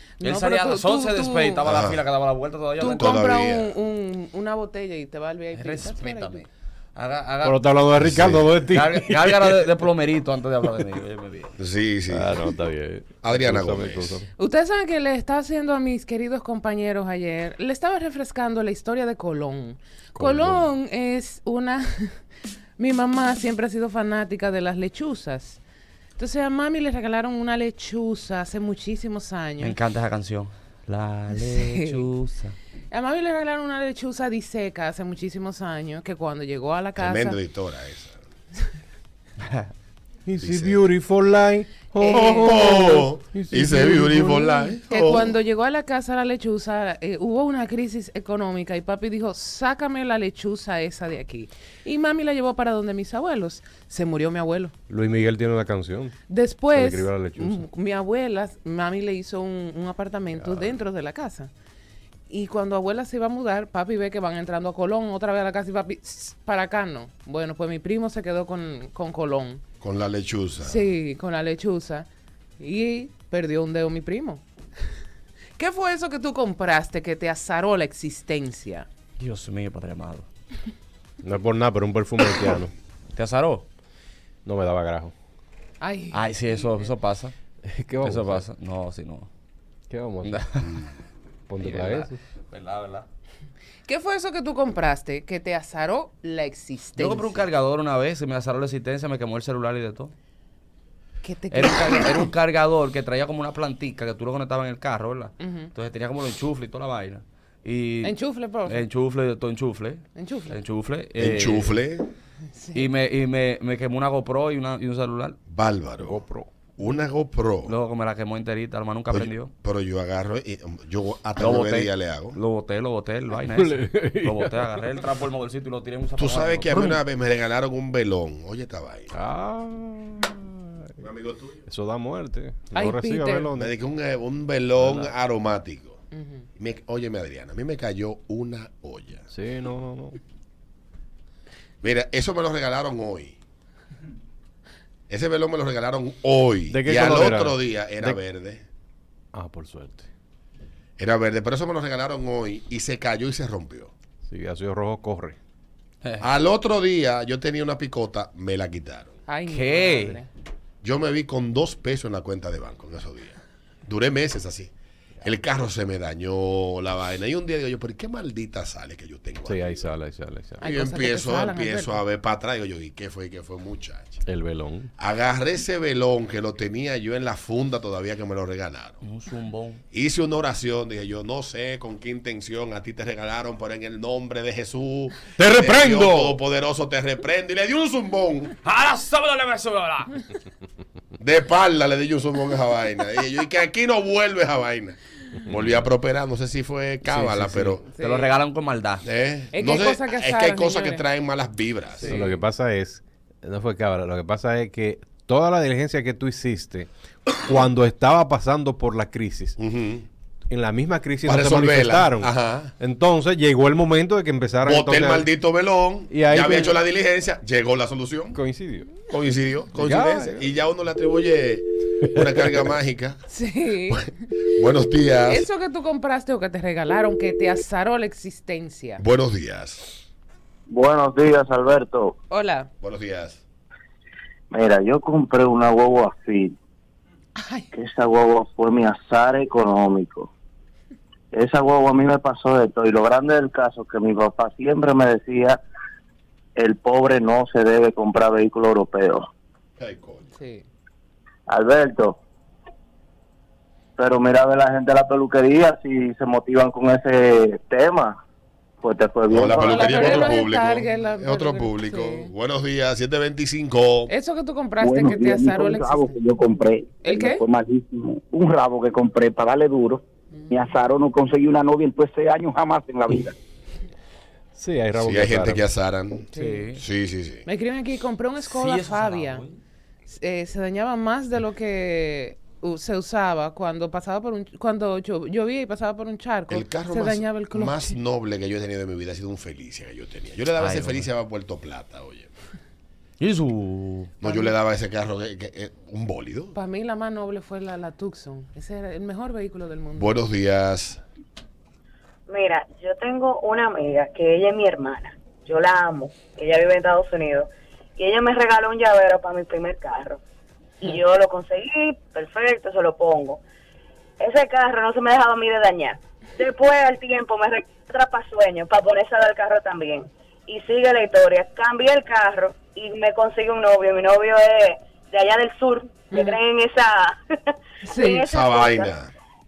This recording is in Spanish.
Él No, salía a pero tú- las 11 de tú- Space. Estaba Ajá. la fila que daba la vuelta todavía. Tú Todavía. compras Todavía. un- un- una botella y te va al VIP. Respétame. Haga, haga, Pero está hablando de Ricardo, Sí. no de ti. Gárgara- gárgara de, de plomerito antes de hablar de mí. Óyeme bien. Sí, sí. Ah, no, está bien. Adriana Escúchame, Gómez. escúchame. Ustedes saben que le estaba haciendo a mis queridos compañeros ayer, le estaba refrescando la historia de Colón. Colón, es una... Mi mamá siempre ha sido fanática de las lechuzas. Entonces a mami le regalaron una lechuza hace muchísimos Me años. encanta esa canción. La Sí. lechuza. A mami le regalaron una lechuza diseca hace muchísimos años que cuando llegó a la casa... Tremenda editora esa. It's a Dice. beautiful line. Oh, Eh, oh, oh. It's It's a a beautiful life. Que Oh. cuando llegó a la casa la lechuza, eh, hubo una crisis económica y papi dijo, sácame la lechuza esa de aquí. Y mami la llevó para donde mis abuelos. Se murió mi abuelo. Luis Miguel tiene una canción. Después, Se le escribió la lechuza. mm, mi abuela, mami le hizo un, un apartamento dentro de la casa. Y cuando abuela se iba a mudar, papi ve que van entrando a Colón otra vez a la casa y papi, "Sss, para acá no. Bueno, pues mi primo se quedó con, con Colón. Con la lechuza. Sí, con la lechuza. Y perdió un dedo mi primo. ¿Qué fue eso que tú compraste que te azaró la existencia? Dios mío, padre amado. No es por nada, pero un perfume haitiano. ¿Te azaró? No me daba grajo. Ay, Ay, sí, eso, eso pasa. ¿Qué Eso pasa. No, sí, no. ¿Qué vamos a Nah. hacer? Ponte para eso. Verdad, verdad. ¿qué fue eso que tú compraste que te azaró la existencia? Yo compré un cargador una vez y me azaró la existencia, me quemó el celular y de todo. ¿Qué te Era un, carga- era un cargador que traía como una plantica que tú lo conectabas en el carro, ¿verdad? Ujú. Entonces tenía como el enchufle y toda la vaina. Y Enchufle, profe. Enchufle, de todo enchufle. Enchufle. Enchufle. eh, Enchufle. Y, me, y me, me quemó una GoPro y, una, y un celular. Bárbaro. Una GoPro. Luego me la quemó enterita, hermano, nunca Pero- aprendió. Pero yo agarro y em, yo hasta Lo nueve boté. días le hago. Lo boté, lo boté, el vaina ese. Lo boté, agarré el trapo, el motorcito y lo tiré en un zapato. Tú sabes que a mí una vez me regalaron un velón. Oye, esta vaina. Ah, Un amigo tuyo. eso da muerte. No Ay, reciba Peter. velones. Me dedicó un, eh, un velón aromático. Me- óyeme, Adriana, a mí me cayó una olla. Sí, no, no, no. Mira, eso me lo regalaron hoy. Ese velón me lo regalaron hoy. ¿De qué y al color era? otro día era ¿De- verde. Ah, por suerte. Era verde, pero eso me lo regalaron hoy y se cayó y se rompió. Si ha sido rojo, corre. Al otro día yo tenía una picota, me la quitaron. Ay, mi ¿Qué? madre. Yo me vi con dos pesos en la cuenta de banco en esos días. Duré meses así. El carro se me dañó, la vaina. Y un día digo yo, pero ¿y ¿qué maldita sale que yo tengo? Sí, aquí? ahí y sale, ahí sale, ahí sale. Hay yo cosas que te empiezo, salan, empiezo Alberto. a ver para atrás. Y yo, digo, ¿y qué fue? ¿Y qué fue, muchacho? El velón. Agarré ese velón que lo tenía yo en la funda todavía que me lo regalaron. Un zumbón. Hice una oración, dije yo, no sé con qué intención a ti te regalaron, pero en el nombre de Jesús. ¡Te de reprendo! Dios Todopoderoso, te reprendo. Y le di un zumbón. ¡Ahora sábado le beso, ¿verdad? De espalda le di un zumbón a esa vaina. Y yo, y que aquí no vuelve esa vaina. Volví a prosperar, no sé si fue cábala, pero. Te lo regalan con maldad. eh, Es que no hay sé, cosas que es que hay saben, cosas que señores. traen malas vibras. Lo que pasa es, no fue cabra, lo que pasa es que toda la diligencia que tú hiciste cuando estaba pasando por la crisis, Ujú. en la misma crisis Para no se resolverla. manifestaron. Ajá. Entonces llegó el momento de que Boté empezaran el entonces a- maldito velón, Y ahí ya había coinc- hecho la diligencia, llegó la solución. Coincidió. Coincidió, coincidencia. Ya, ya. Y ya uno le atribuye una carga mágica. Sí. Pues, Buenos días. Eso que tú compraste o que te regalaron que te azaró la existencia. Buenos días. Buenos días, Alberto. Hola. Buenos días. Mira, yo compré una guagua Fit, Ay, que esa guagua fue mi azar económico. Esa guagua a mí me pasó de todo. Y lo grande del caso es que mi papá siempre me decía, el pobre no se debe comprar vehículo europeo. Ay, coño. sí. Alberto, Pero mira a ver la gente de la peluquería si se motivan con ese tema. Pues te fue bien. No, la con- peluquería es peluquería no otro es público. Target, la Es otro peluquería, público. sí. Buenos días, 725. Eso que tú compraste Bueno, que y te a mí azaró fue la un rabo que existencia. yo compré. ¿El que qué? Fue malísimo. Un rabo que compré para darle duro. Mm. Me azaron, no conseguí una novia en todo ese año jamás en la vida. Sí, hay rabos Sí, hay gente azaran. que azaran. Sí. Sí, sí, sí. Me escriben aquí, compré un Skoda Sí, eso se da, Fabia. güey. Eh, se dañaba más de lo que u- se usaba cuando pasaba por un cuando llo- llovía y pasaba por un charco. El carro se más, dañaba el clutch. más noble que yo he tenido en mi vida ha sido un Felicia que yo tenía. Yo le daba Ay, ese hombre. Felicia a Puerto Plata, oye. Y su... No, yo le daba ese carro que- que- eh, un bólido. Para mí la más noble fue la, la Tucson. Ese era el mejor vehículo del mundo. Buenos días. Mira, yo tengo una amiga que ella es mi hermana. Yo la amo. Ella vive en Estados Unidos. Y ella me regaló un llavero para mi primer carro. Y yo lo conseguí, perfecto, se lo pongo. Ese carro no se me ha dejado a mí de dañar. Después, al tiempo, me regaló otra pasueño para ponerse a dar el carro también. Y sigue la historia. Cambié el carro y me conseguí un novio. Mi novio es de allá del sur. que creen en esa... Sí. en esas Esa cosas vaina.